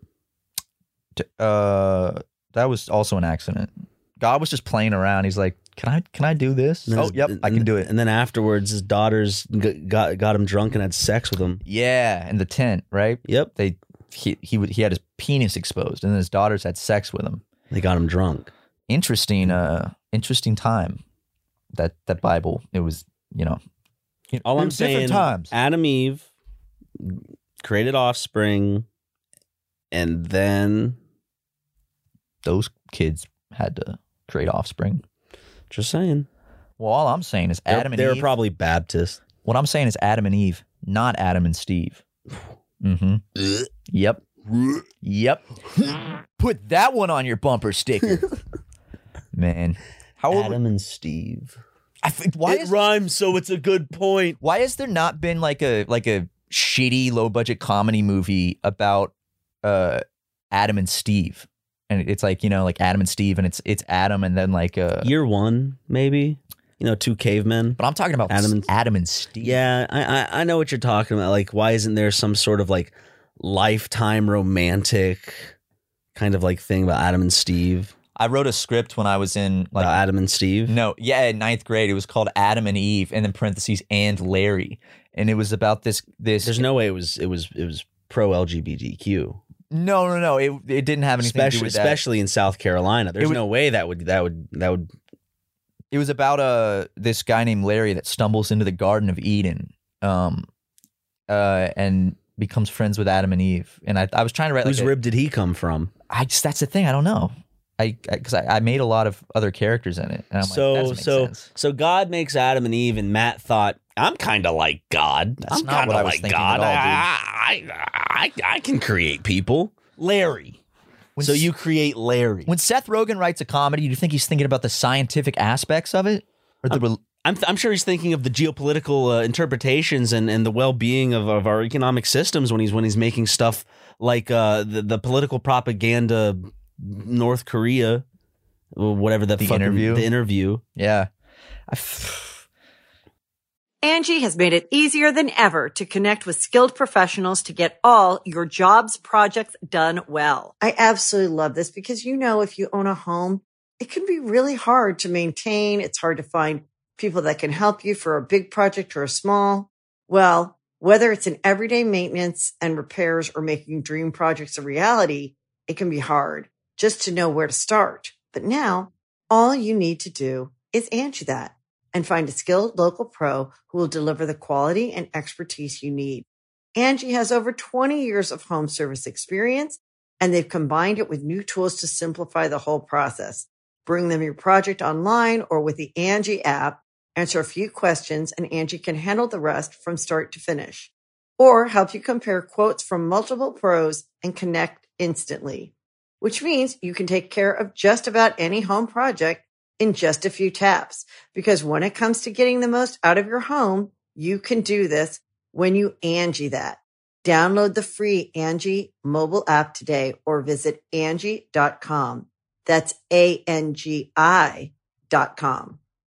D- Uh that was also an accident. God was just playing around. He's like, "Can I can I do this?" And then Oh, his- yep, I can and- do it. And then afterwards, his daughters g- got got him drunk and had sex with him. Yeah, in the tent, right? Yep, They he he w- he had his penis exposed and then his daughters had sex with him. they got him drunk. Interesting uh interesting time. That that Bible, it was, you know, you know, All it I'm was different saying, times. Adam Eve created offspring, and then those kids had to create offspring. just saying, Well, all I'm saying is They're- Adam they and were Eve. probably Baptist. what I'm saying is Adam and Eve, not Adam and Steve. Mm-hmm. yep. Yep. Put that one on your bumper sticker, man. How old? Adam and Steve. I think, why it is rhymes, so it's a good point. why has there not been like a like a shitty low budget comedy movie about uh Adam and Steve? And it's like you know like Adam and Steve, and it's it's Adam, and then like uh. Year one, maybe. You know, two cavemen. But I'm talking about Adam Adam and- and, Adam and Steve. Yeah, I, I I know what you're talking about. Like, why isn't there some sort of like lifetime romantic kind of like thing about Adam and Steve? I wrote a script when I was in like Like Adam and Steve. no yeah in ninth grade. It was called Adam and Eve, and then parentheses and Larry, and it was about this this There's no way it was it was it was pro LGBTQ. no no no it it didn't have anything to do Especially with that. especially in South Carolina. There's was- no way that would that would that would It was about uh this guy named Larry that stumbles into the Garden of Eden, um, uh, and becomes friends with Adam and Eve. And I I was trying to write whose like a- rib did he come from? I just that's the thing I don't know. I because I, I, made a lot of other characters in it. And I'm So- like, that doesn't make so- sense. So God makes Adam and Eve and Matt thought, I'm kinda like God. That's I'm not kinda what I was like thinking God. at all, dude. I, I I I can create people. Larry. When so you create Larry. When Seth Rogen writes a comedy, do you think he's thinking about the scientific aspects of it? Or the rel I'm, I'm sure he's thinking of the geopolitical uh, interpretations and, and the well being of, of our economic systems when he's when he's making stuff like uh, the the political propaganda North Korea, whatever that The fucking- interview? the interview. yeah. I f- Angie has made it easier than ever to connect with skilled professionals to get all your jobs projects done well. I absolutely love this because, you know, if you own a home, it can be really hard to maintain. It's hard to find people that can help you for a big project or a small. Well, whether it's in everyday maintenance and repairs or making dream projects a reality, it can be hard just to know where to start. But now all you need to do is Angie that and find a skilled local pro who will deliver the quality and expertise you need. Angie has over 20 years of home service experience and they've combined it with new tools to simplify the whole process. Bring them your project online or with the Angie app, answer a few questions and Angie can handle the rest from start to finish or help you compare quotes from multiple pros and connect instantly, which means you can take care of just about any home project in just a few taps. Because when it comes to getting the most out of your home, you can do this when you Angie that. Download the free Angie mobile app today or visit Angie.com. That's A-N-G-I dot com.